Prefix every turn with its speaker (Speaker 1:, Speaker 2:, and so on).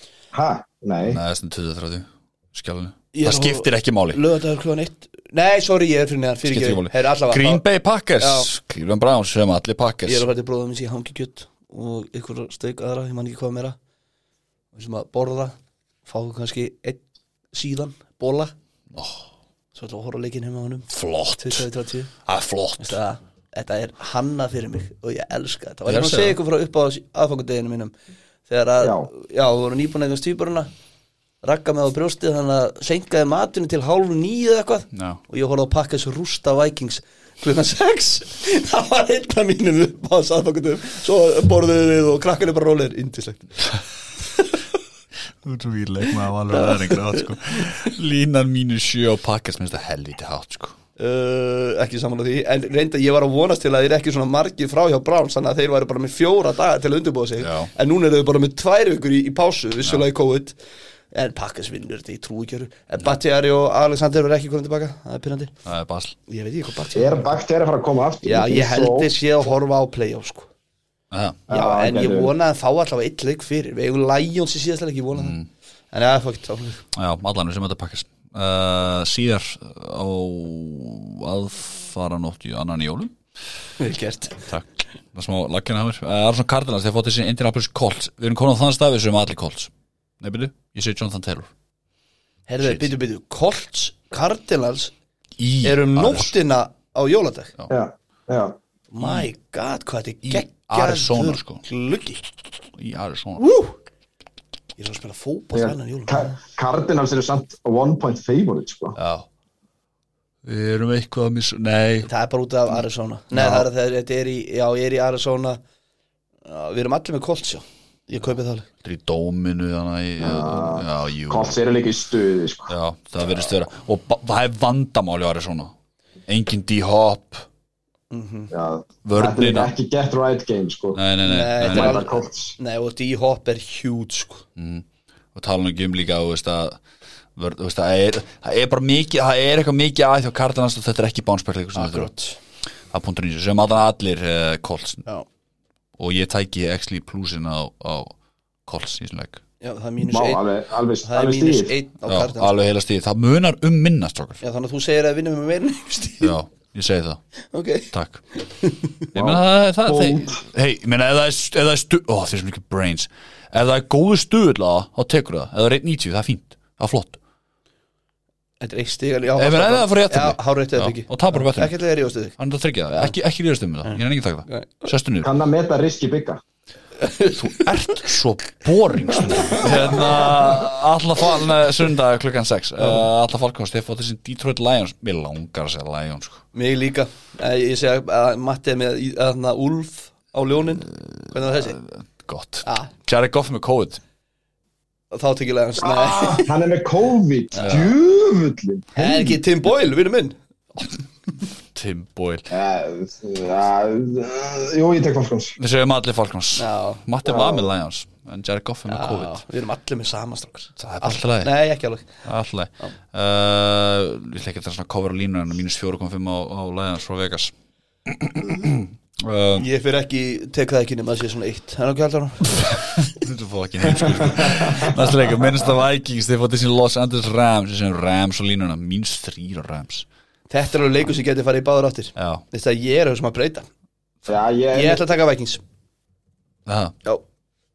Speaker 1: hæ? Nei,
Speaker 2: Nei, það er svona 20.30 Skjálunni
Speaker 3: Ég er
Speaker 2: Það
Speaker 3: á-
Speaker 2: skiptir ekki máli
Speaker 3: lögadagur klugan 1 nei, sorry, ég er fyrir neðan, fyrir
Speaker 2: Skiptir ekki
Speaker 3: ekki
Speaker 2: máli.
Speaker 3: Heyrðu, allavega,
Speaker 2: Green
Speaker 3: þá-
Speaker 2: Bay Packers
Speaker 3: Já.
Speaker 2: Cleveland Browns sem allir Packers
Speaker 3: ég er að fara til bróða minns í hangi kjött og ykkur steik aðra, ég man ekki hvað meira og sem að borða fá kannski einn síðan bóla svo ætla að horfa á leikinn heima á honum
Speaker 2: Flott
Speaker 3: 2030
Speaker 2: Það er flott
Speaker 3: Veistu það, þetta er hanna fyrir mig og ég elska þetta og
Speaker 2: Ég
Speaker 3: ég má
Speaker 2: elska
Speaker 3: segja
Speaker 2: það.
Speaker 3: ykkur frá upp á aðfangadeginu mínum þegar að,
Speaker 1: Já.
Speaker 3: já, þú voru nýbúin eitthvað stýpuruna rakka með á brjóstið þannig að senkaði matinu til hálf nýju eða eitthvað
Speaker 2: Já.
Speaker 3: og ég horfði að pakka þessu rústa Vikings klukkan 6 það var einn af mínum upp á aðfangadegum svo borðuðu við og krakkanu bara rólir indislegt
Speaker 2: Þú ert svo výrleik maður alveg að það er einhverja átt sko Línan mínu sjö og Packers minnst það helviti hátt sko
Speaker 3: Uh, ekki samanlega því, en reynda ég var að vonast til að þeir eru ekki svona margir frá hjá Browns þannig að þeir væri bara með fjóra daga til að undirbúa sig
Speaker 2: Já.
Speaker 3: en núna eru þau bara með tvær vikur í, í pásu vissulega í COVID en Pakkars vinnur þetta í trúikjöru en Battiari og Alexander verður ekki komin tilbaka það er pyrrandi,
Speaker 2: Það er basl
Speaker 3: ég veit ekki hvað Battiari
Speaker 1: er bakterið að fara að koma aftur?
Speaker 3: Já, ég
Speaker 1: Mér finnst
Speaker 3: held
Speaker 1: svo-
Speaker 3: þeir sé að horfa á playoff sko.
Speaker 2: Það
Speaker 3: Já,
Speaker 1: Já,
Speaker 3: en ég
Speaker 1: gæti verið.
Speaker 3: vona að fá allavega eitt leik fyrir við eigum Lions í síðasta leik, ég vona
Speaker 2: Mm.
Speaker 3: það en já, fokkt, þá
Speaker 2: Já, allan er sem þetta Packers uh, Síðar á aðfara nótt í annan í jólum
Speaker 3: vel gert
Speaker 2: Takk Það er smá laggina hafur uh, Arson Cardinals, þeir fótt þessi Indianapolis Colts Við erum konum á þann stafi sem allir Colts Nei, byrju, ég segi Jonathan Taylor
Speaker 3: Herðu,
Speaker 2: Shit.
Speaker 3: byrju, byrju, Colts, Cardinals
Speaker 2: Í
Speaker 3: eru um
Speaker 2: Arizona.
Speaker 3: nóttina á jóladag
Speaker 1: Já, já.
Speaker 3: My god, hvað
Speaker 2: Í
Speaker 3: þetta er geggjaður
Speaker 2: Arizona, sko.
Speaker 3: gluggi
Speaker 2: Í Arizona
Speaker 3: Wú! Ég er svo að spila fótball
Speaker 1: Já.
Speaker 3: þannig jólum
Speaker 1: Ka- Cardinals eru samt one point favorite sko.
Speaker 2: Já Við erum eitthvað að missa Nei,
Speaker 3: Það er bara út af Arizona Nei, það er, það er, þetta er í, já, ég er í Arizona já, Við erum allir með Colts, já ég kaupi það alveg
Speaker 2: Aldrei í dóminu þannig að- Já, jú
Speaker 1: Kols eru líka í stuði sko.
Speaker 2: Já, það verðist vera Og ba- það er vandamáli árið svona Engin D-hop
Speaker 1: Já, Þetta er
Speaker 2: Vörnina
Speaker 1: líka ekki get right game sko.
Speaker 2: Nei, nei, nei,
Speaker 3: Nei,
Speaker 2: nei,
Speaker 3: þetta
Speaker 2: nei.
Speaker 3: er
Speaker 1: Mæta
Speaker 3: alveg-
Speaker 1: Colts
Speaker 3: Nei og D-hop er huge sko.
Speaker 2: Og tala ekki um líka þú veist, að, vörn, þú veist, það, er, það er bara mikið Það er eitthvað mikið að því að Cardinals og Þetta er ekki bánspekleikur sem þetta er Það er punktur nýs Sem að allir uh, Colts
Speaker 3: Já.
Speaker 2: Og ég tæki actually plusin á, á Colts í slæk
Speaker 3: Já, það er mínus
Speaker 1: Má,
Speaker 3: einn
Speaker 1: alveg, alveg,
Speaker 3: Það er
Speaker 1: alveg
Speaker 3: mínus
Speaker 1: stíð
Speaker 3: einn á
Speaker 2: Já,
Speaker 3: kartan
Speaker 2: alveg heila stíð Það munar um minnast okkur
Speaker 3: Já, þannig að þú segir að við vinnum með meira en einu stíð
Speaker 2: Já, ég segi það
Speaker 3: Ok
Speaker 2: Takk Ég meina það, það, það Hei, ég meina ef það er, ef það er stu Ó, þeir sem ekki brains Ef það er góðu stuðla þá tekur það Ef það er 1.90, það er fínt Það er flott
Speaker 3: Þetta er eitt stíð Já,
Speaker 2: Ef það er það fyrir réttum
Speaker 3: Já, háréttið þetta
Speaker 2: Já,
Speaker 3: ekki
Speaker 2: Og tapar á
Speaker 3: Ekki
Speaker 2: betur
Speaker 3: til þegar ég ástuði
Speaker 2: Hann er að tryggja það Ekki, ekki líðast um það Ég er ekki að taka það Sestu niður
Speaker 1: Kann að meta riski bygga
Speaker 2: Þú ert svo boring stundum. Hérna Alla faln Sundag klukkan 6 uh, Alla falkost Þeir fótt þessi Detroit Lions Mér langar að segja Lions sko.
Speaker 3: Mig líka Eh, Ég segi að Matti er með í- þarna Úlf á ljónin Hvernig var þessi?
Speaker 2: Gott
Speaker 3: Ah.
Speaker 2: Jared Goff með COVID
Speaker 3: Þá tekið legans Nei
Speaker 1: Hann er með COVID Djöfulli
Speaker 3: Það er ekki Tim Boyle, vinnu minn
Speaker 2: Tim Boyle
Speaker 1: Jú, ég tek Falcons
Speaker 2: Við segjum allir Falcons
Speaker 3: Já
Speaker 2: Matti var með Lions en Jared Goff er með
Speaker 3: Já,
Speaker 2: COVID
Speaker 3: Við erum allir með sama strókar
Speaker 2: Það er bara alltaf leið
Speaker 3: Nei, ekki alveg
Speaker 2: Alltaf leið uh, Ég ætla ekki að það er svona cover á línu en mínus 4.5 á, á Lions frá Vegas uh,
Speaker 3: Ég fyrir ekki, tek það ekki nema að sé svona eitt Það er ekki heldur hann
Speaker 2: Þú fóð ekki heim sko Næsta leikur, minnst af Vikings þeir fótt þessi Los Angeles Rams sem Rams á línuna, mínus 3 á Rams
Speaker 3: Þetta er alveg leikur sem getur farið í báður áttir
Speaker 2: Já,
Speaker 3: Þetta að ég er að sem að breyta
Speaker 1: Já, ég
Speaker 3: Ég ætla að taka Vikings
Speaker 2: það,
Speaker 3: Já